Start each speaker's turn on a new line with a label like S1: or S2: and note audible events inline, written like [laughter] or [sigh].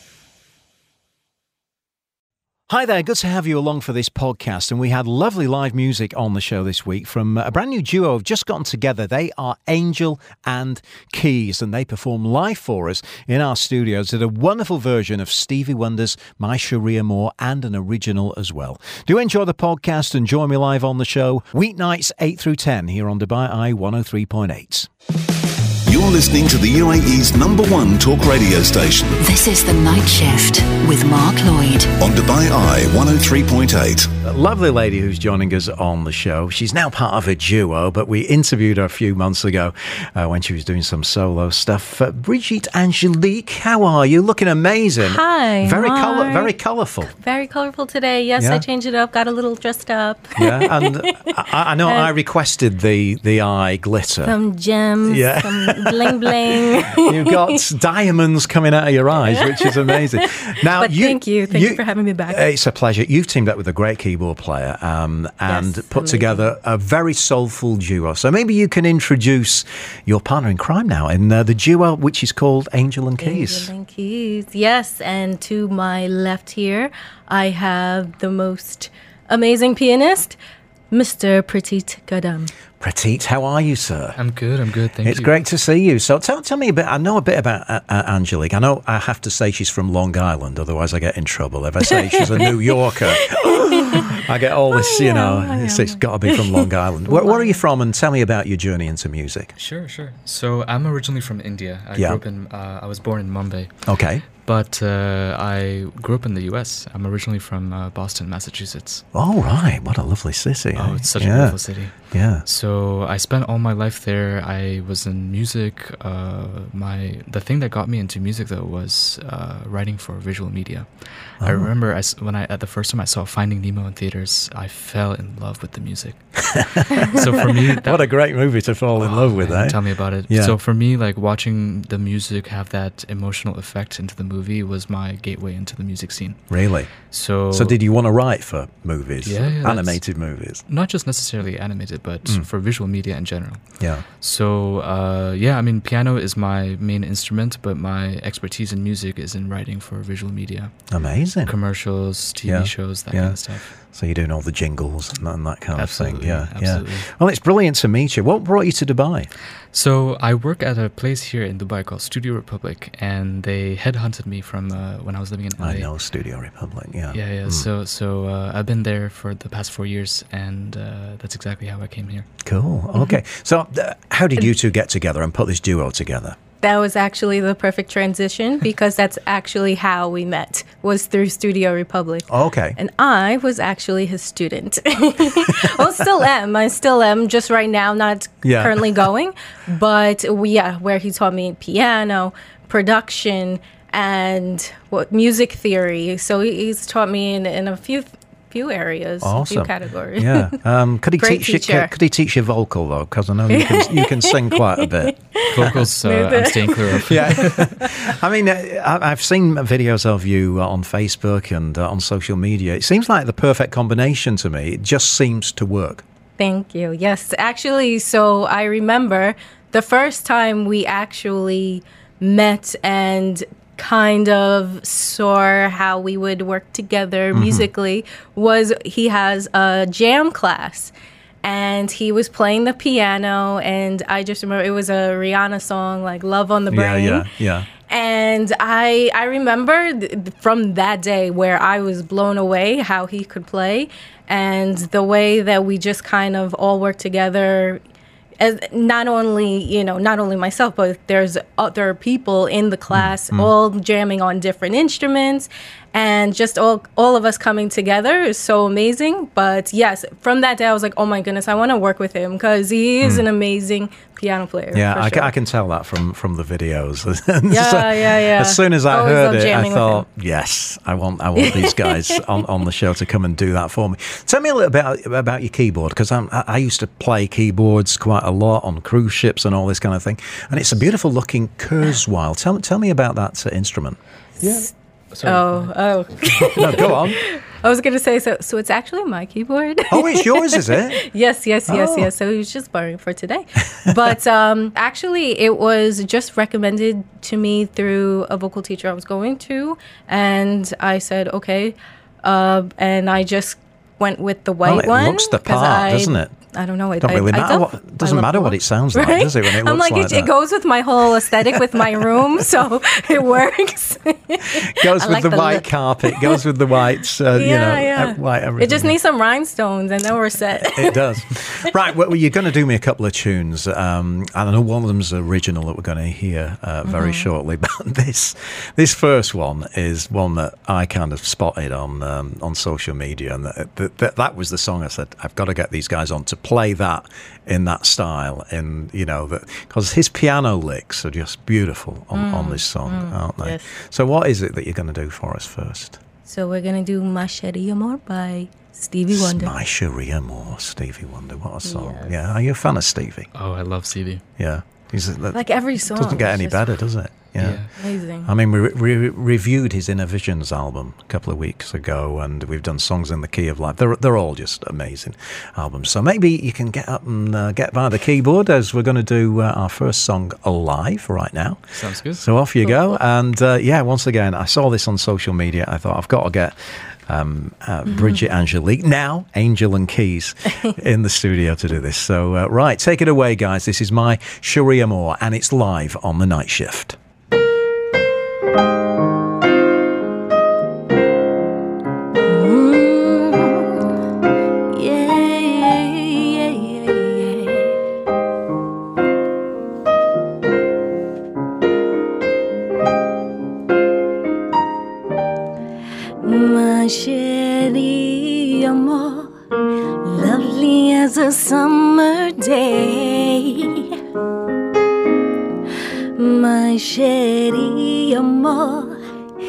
S1: Hi there, good to have you along for this podcast. And we had lovely live music on the show this week from a brand new duo who've just gotten together. They are Angel and Keys, and they perform live for us in our studios. Did a wonderful version of Stevie Wonder's My Cherie Amour and an original as well. Do enjoy the podcast and join me live on the show weeknights 8 through 10 here on Dubai Eye 103.8.
S2: You're listening to the UAE's number one talk radio station
S3: This is The Night Shift with Mark Lloyd.
S2: on Dubai Eye 103.8.
S1: A lovely lady who's joining us on the show. She's now part of a duo, but we interviewed her a few months ago uh, when she was doing some solo stuff. Uh, Brigitte Angelique, how are you? Looking amazing.
S4: Hi,
S1: Very colour,
S4: Mark.
S1: very colourful.
S4: Very colorful today. Yes,
S1: Yeah.
S4: I changed it up. Got a little dressed up.
S1: Yeah, and [laughs] I, I know I requested the the eye glitter.
S4: Some gems,
S1: Yeah.
S4: some [laughs] bling bling. [laughs]
S1: You've got diamonds coming out of your eyes, which is amazing. [laughs] Now,
S4: but thank you. Thank you, for having me back.
S1: It's a pleasure. You've teamed up with a great keyboard player um, and
S4: Yes,
S1: put
S4: amazing.
S1: together a very soulful duo. So maybe you can introduce your partner in crime now in uh, the duo, which is called Angel and Keys.
S4: Angel and Keys. Yes, and to my left here, I have the most amazing pianist, Mr. Pratit Gadam.
S1: Pratit, how are you, sir?
S5: I'm good. I'm good. Thank
S1: It's
S5: you.
S1: great to see you. So tell, tell me a bit. I know a bit about uh, uh, Angelique. I know I have to say she's from Long Island, otherwise I get in trouble. If I say she's a New Yorker, [laughs] I get all this, you know, it's, it's got to be from Long Island. Where, where are you from? And tell me about your journey into music.
S5: Sure, sure. So I'm originally from India. I
S1: Yeah.
S5: grew up in. Uh, I was born in Mumbai,
S1: Okay.
S5: But uh, I grew up in the U.S. I'm originally from uh, Boston, Massachusetts.
S1: All right. What a lovely city.
S5: Oh,
S1: eh?
S5: it's such a
S1: yeah.
S5: beautiful city.
S1: Yeah.
S5: So I spent all my life there. I was in music. Uh, my the thing that got me into music though was uh, writing for visual media. I
S1: Oh.
S5: remember I when I at the first time I saw Finding Nemo in theaters, I fell in love with the music. [laughs] so for me, that,
S1: What a great movie to fall in
S5: Oh,
S1: love with,
S5: man,
S1: eh?
S5: Tell me about it.
S1: Yeah.
S5: So for me, like watching the music have that emotional effect into the movie was my gateway into the music scene.
S1: Really?
S5: So
S1: So did you want to write for movies?
S5: Yeah, yeah,
S1: Animated movies?
S5: not just necessarily animated, but
S1: Mm.
S5: for visual media in general.
S1: Yeah.
S5: So uh, yeah, I mean, piano is my main instrument, but my expertise in music is in writing for visual media,
S1: Amazing.
S5: commercials, TV
S1: Yeah,
S5: shows, that
S1: yeah.
S5: kind of stuff.
S1: So you're doing all the jingles and that, and that kind
S5: Absolutely,
S1: of thing. Yeah,
S5: absolutely.
S1: yeah. Well, it's brilliant to meet you. What brought you to Dubai?
S5: So I work at a place here in Dubai called Studio Republic, and they headhunted me from uh, when I was living in LA.
S1: I know Studio Republic. Yeah.
S5: Yeah, yeah.
S1: Mm.
S5: So, so uh, I've been there for the past four years, and uh, that's exactly how I came here.
S1: Cool.
S5: Mm-hmm.
S1: Okay. So, uh, how did you two get together and put this duo together?
S4: That was actually the perfect transition because that's actually how we met was through Studio Republic.
S1: Oh, okay.
S4: And I was actually his student. [laughs] well, still am. I still am. Just right now, not
S1: Yeah.
S4: currently going. But we, yeah, where he taught me piano, production, and what music theory. So he's taught me in, in a few few areas, a few categories.
S1: Yeah. [laughs] Um, could he
S4: Great
S1: teach you?
S4: teacher.
S1: Could, could he teach you vocal though? Because I know you can you can sing quite a bit. [laughs]
S5: Vocals, uh,
S4: Maybe.
S5: I'm staying clear of.
S1: Yeah. [laughs] I mean, uh, I- I've seen videos of you uh, on Facebook and uh, on social media. It seems like the perfect combination to me. It just seems to work.
S4: Thank you. Yes, actually, so I remember the first time we actually met and kind of saw how we would work together mm-hmm. musically was he has a jam class and he was playing the piano and I just remember it was a Rihanna song like Love on the Brain.
S1: Yeah, yeah, yeah.
S4: And I I remember th- from that day where I was blown away how he could play and the way that we just kind of all worked together as not only you know not only myself but there's other people in the class mm-hmm. all jamming on different instruments and just all all of us coming together is so amazing. But yes from that day i was like oh my goodness i want to work with him because he is mm. an amazing piano player
S1: Yeah, I,
S4: sure.
S1: I can tell that from from the videos. [laughs]
S4: Yeah, yeah, yeah.
S1: As soon as I
S4: Always
S1: heard it, I thought, yes, I want I want these guys [laughs] on, on the show to come and do that for me. Tell me a little bit about, about your keyboard because I, I used to play keyboards quite a lot on cruise ships and all this kind of thing, and it's a beautiful looking Kurzweil. Tell me tell me about that uh, instrument.
S5: Sorry.
S4: oh oh [laughs]
S1: No, go on.
S4: I was gonna say so. So it's actually my keyboard.
S1: Oh, it's yours, is it? [laughs]
S4: yes, yes, yes,
S1: Oh.
S4: yes. So he was just borrowing for today. But [laughs] um, actually, it was just recommended to me through a vocal teacher I was going to, and I said okay, uh, and I just went with the white
S1: it
S4: one.
S1: looks the part,
S4: I,
S1: doesn't it?
S4: I don't know. It
S1: Don't
S4: I,
S1: really
S4: I
S1: matter
S4: don't-
S1: what-
S4: I
S1: doesn't matter what it sounds like,
S4: right?
S1: does it, when it
S4: I'm
S1: looks
S4: like,
S1: like
S4: it, it goes with my whole aesthetic with my room, [laughs] so it works. [laughs]
S1: Goes
S4: I
S1: with
S4: like
S1: the,
S4: the
S1: white
S4: look.
S1: carpet. Goes with the white. Uh, you know,
S4: yeah, yeah.
S1: uh, white
S4: it just needs some rhinestones, and then we're set. [laughs]
S1: It does. right. Well, you're going to do me a couple of tunes. Um, and I know one of them's original that we're going to hear uh, very
S4: Mm-hmm.
S1: shortly. But this this first one is one that I kind of spotted on um, on social media, and that, that, that that was the song I said I've got to get these guys on to play that in that style, in you know that because his piano licks are just beautiful on, on this song, aren't they?
S4: Mm, yes.
S1: So, what is it that you're going to do for us first?
S4: So we're gonna do Ma Cherie Amour by Stevie Wonder.
S1: My Cherie Amour, Stevie Wonder. What a song.
S4: Yes.
S1: Yeah. Are you a fan of Stevie?
S5: Oh, I love Stevie.
S1: Yeah. He's,
S4: Like every song.
S1: doesn't get any better, does it?
S5: Yeah.
S4: Amazing.
S1: I mean, we, we reviewed his Innervisions album a couple of weeks ago, and we've done songs in the key of life. They're they're all just amazing albums. So maybe you can get up and uh, get by the keyboard as we're going to do uh, our first song live right now.
S5: Sounds good.
S1: So off you go. And uh, yeah, once again, I saw this on social media. I thought I've got to get um, uh, Bridget Angelique, now Angel and Keys, [laughs] in the studio to do this. So, uh, right, take it away, guys. This is my Cherie Amour, and it's live on the night shift.
S4: Mm-hmm. My chérie, you're lovely as a summer day. Machete amor,